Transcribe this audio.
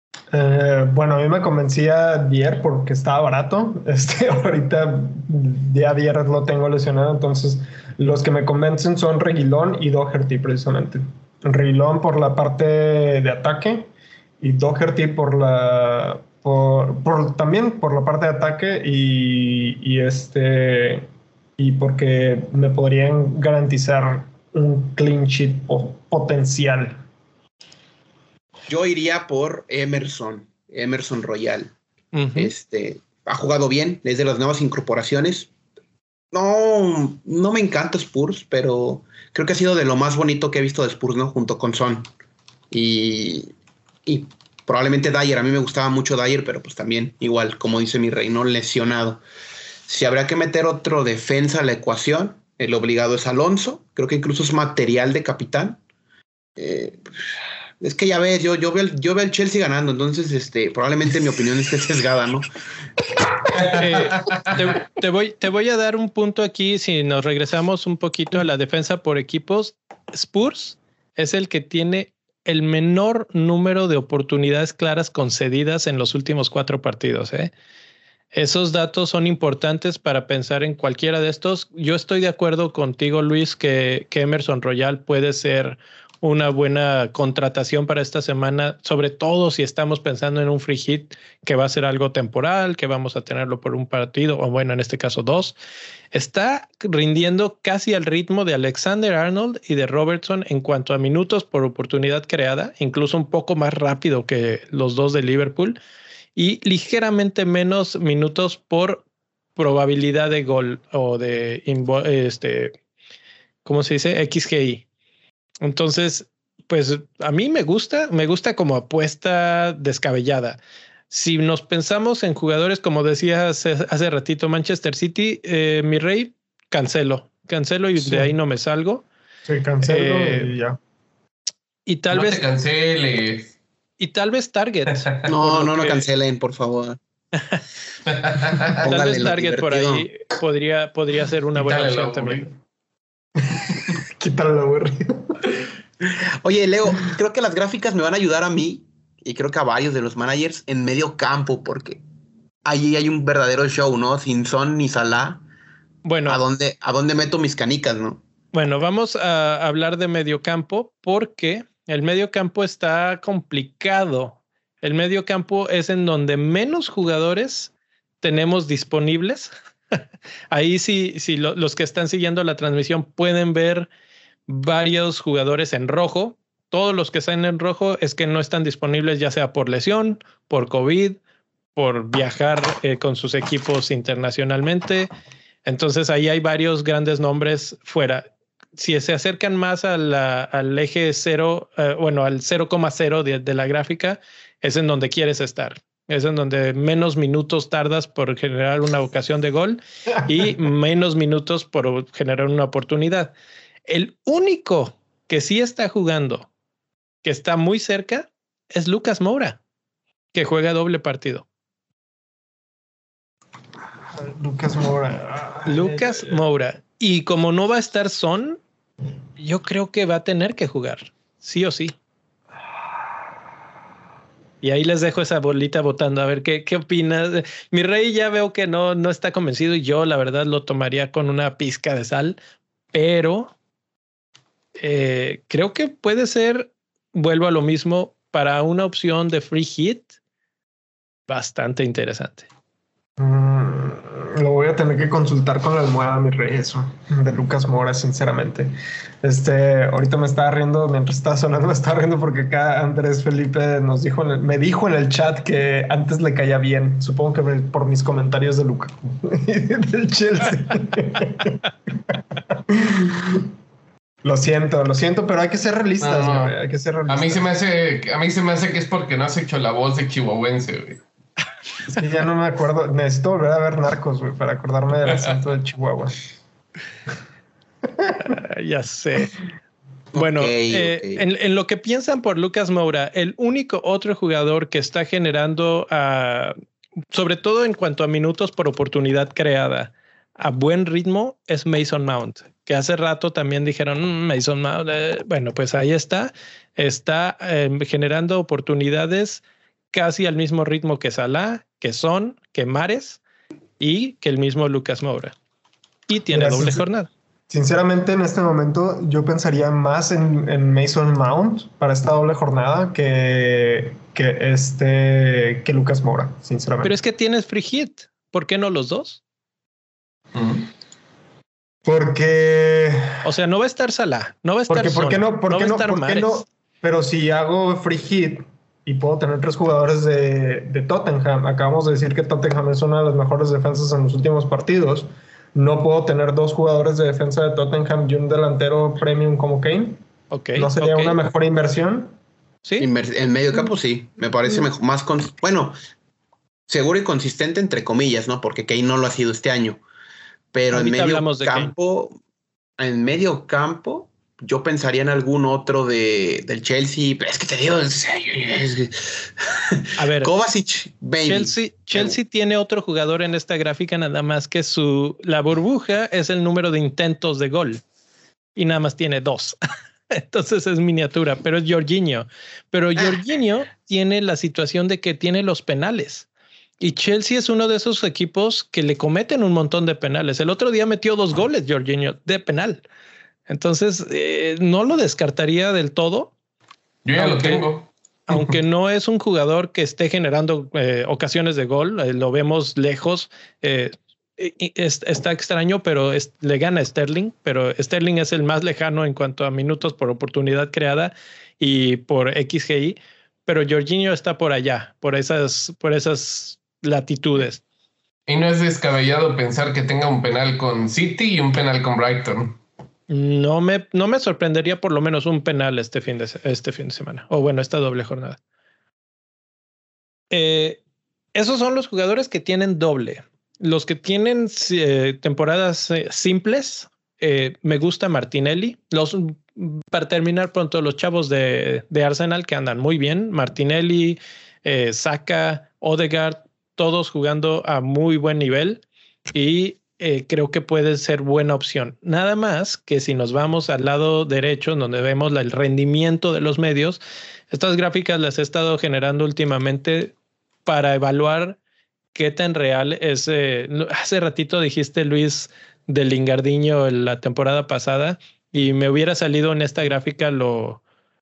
Eh, bueno, a mí me convencía Dier porque estaba barato. Este, ahorita ya Dier lo tengo lesionado, entonces los que me convencen son Reguilón y Doherty precisamente. Reguilón por la parte de ataque y Doherty por la por, por- también por la parte de ataque y, y este y porque me podrían garantizar un clean sheet po- potencial. Yo iría por Emerson, Emerson Royal. Este, ha jugado bien, es de las nuevas incorporaciones. No, no me encanta Spurs, pero creo que ha sido de lo más bonito que he visto de Spurs, ¿no? Junto con Son. Y, y probablemente Dyer, a mí me gustaba mucho Dyer, pero pues también igual, como dice mi rey, no lesionado. Si habrá que meter otro defensa a la ecuación, el obligado es Alonso, creo que incluso es material de capitán. Eh, es que ya ves, yo, yo, veo el, Chelsea ganando, entonces este, probablemente mi opinión esté sesgada, ¿no? Eh, te, te voy, te voy a dar un punto aquí. Si nos regresamos un poquito a la defensa por equipos, Spurs es el que tiene el menor número de oportunidades claras concedidas en los últimos cuatro partidos. ¿eh? Esos datos son importantes para pensar en cualquiera de estos. Yo estoy de acuerdo contigo, Luis, que, Emerson Royal puede ser una buena contratación para esta semana, sobre todo si estamos pensando en un free hit que va a ser algo temporal, que vamos a tenerlo por un partido, o bueno, en este caso dos. Está rindiendo casi al ritmo de Alexander Arnold y de Robertson en cuanto a minutos por oportunidad creada, incluso un poco más rápido que los dos de Liverpool y ligeramente menos minutos por probabilidad de gol o de este, ¿cómo se dice? XGI. Entonces, pues a mí me gusta, me gusta como apuesta descabellada. Si nos pensamos en jugadores, como decía hace, hace ratito, Manchester City, eh, mi rey, cancelo, cancelo y Sí. de ahí no me salgo. Sí, cancelo Eh, y ya. Y tal no vez, te canceles. Y tal vez Target. No, no, no cancelen, por favor. Tal vez Target por ahí podría, podría ser una buena Quítale opción también. Quítale lo aburrido. Oye, Leo, creo que las gráficas me van a ayudar a mí y creo que a varios de los managers en medio campo, porque ahí hay un verdadero show, ¿no? Sin Son ni Salah. Bueno, ¿A dónde, ¿A dónde meto mis canicas, no? Bueno, vamos a hablar de mediocampo porque el mediocampo está complicado. El mediocampo es en donde menos jugadores tenemos disponibles. Ahí sí, sí lo- los que están siguiendo la transmisión pueden ver varios jugadores en rojo. Todos los que están en rojo es que no están disponibles ya sea por lesión, por COVID, por viajar eh, con sus equipos internacionalmente. Entonces ahí hay varios grandes nombres fuera. Si se acercan más a la- al eje cero, eh, bueno, al 0,0 de, de la gráfica, es en donde quieres estar. Es en donde menos minutos tardas por generar una ocasión de gol y menos minutos por generar una oportunidad. El único que sí está jugando, que está muy cerca, es Lucas Moura, que juega doble partido. Lucas Moura. Lucas Moura. Y como no va a estar Son, yo creo que va a tener que jugar, sí o sí. Y ahí les dejo esa bolita votando a ver qué, qué opinas. Mi rey ya veo que no, no está convencido y yo la verdad lo tomaría con una pizca de sal, pero eh, creo que puede ser, vuelvo a lo mismo, para una opción de free hit bastante interesante. Mm, lo voy a tener que consultar con la almohada, mi rey, eso, de Lucas Mora, sinceramente. Este, ahorita me estaba riendo, mientras estaba sonando, me estaba riendo porque acá Andrés Felipe nos dijo, en el- me dijo en el chat que antes le caía bien, supongo que por mis comentarios de y del Chelsea. Lo siento, lo siento, pero hay que ser realistas, No, no. güey, Hay que ser A mí se me hace, a mí se me hace que es porque no has hecho la voz de chihuahuense, güey. Es que ya no me acuerdo. Necesito volver a ver Narcos, güey, para acordarme del acento de Chihuahua. Ah, ya sé. Bueno, eh. En, en lo que piensan por Lucas Moura, el único otro jugador que está generando, ah, sobre todo en cuanto a minutos por oportunidad creada, a buen ritmo es Mason Mount, que hace rato también dijeron "Mm, Mason Mount. eh", bueno, pues ahí está, está eh, generando oportunidades casi al mismo ritmo que Salah, que Son, que Mares y que el mismo Lucas Moura. Y tiene Gracias. doble jornada. Sinceramente, en este momento yo pensaría más en, en Mason Mount para esta doble jornada que, que este que Lucas Moura, sinceramente. Pero es que tienes free hit. ¿Por qué no los dos? Mm. Porque O sea, no va a estar Salah, no va a estar Porque, ¿por qué no? ¿Por va qué no? Pero si hago free hit y puedo tener tres jugadores de, de Tottenham, acabamos de decir que Tottenham es una de las mejores defensas en los últimos partidos. No puedo tener dos jugadores de defensa de Tottenham y un delantero premium como Kane. Ok, ¿No sería una mejor inversión? Sí, Inver- En medio campo sí, me parece mejor, más con, bueno, seguro y consistente entre comillas, ¿no? Porque Kane no lo ha sido este año. Pero en medio campo, en medio campo, yo pensaría en algún otro de, del Chelsea. Pero es que te digo, es, a ver, Kovacic, baby. Chelsea, Chelsea tiene otro jugador en esta gráfica, nada más que su la burbuja es el número de intentos de gol y nada más tiene dos. Entonces es miniatura, pero es Jorginho. Pero Jorginho tiene la situación de que tiene los penales. Y Chelsea es uno de esos equipos que le cometen un montón de penales. El otro día metió dos goles Jorginho de penal. Entonces, eh, no lo descartaría del todo, Yo ya lo Aunque- tengo. aunque no es un jugador que esté generando eh, ocasiones de gol, eh, lo vemos lejos. es- está extraño, pero es- le gana a Sterling, pero Sterling es el más lejano en cuanto a minutos por oportunidad creada y por XGI, pero Jorginho está por allá, por esas, por esas latitudes. Y no es descabellado pensar que tenga un penal con City y un penal con Brighton. No me, no me sorprendería por lo menos un penal este fin de, este fin de semana, o bueno, esta doble jornada. Eh, esos son los jugadores que tienen doble. Los que tienen eh, temporadas eh, simples, me gusta Martinelli. Los, para terminar pronto, los chavos de, de Arsenal que andan muy bien. Martinelli, Saka, Odegaard, todos jugando a muy buen nivel y eh, creo que puede ser buena opción. Nada más que si nos vamos al lado derecho, donde vemos el rendimiento de los medios, estas gráficas las he estado generando últimamente para evaluar qué tan real es. eh, hace ratito dijiste, Luis, del Lingardiño la temporada pasada y me hubiera salido en esta gráfica lo,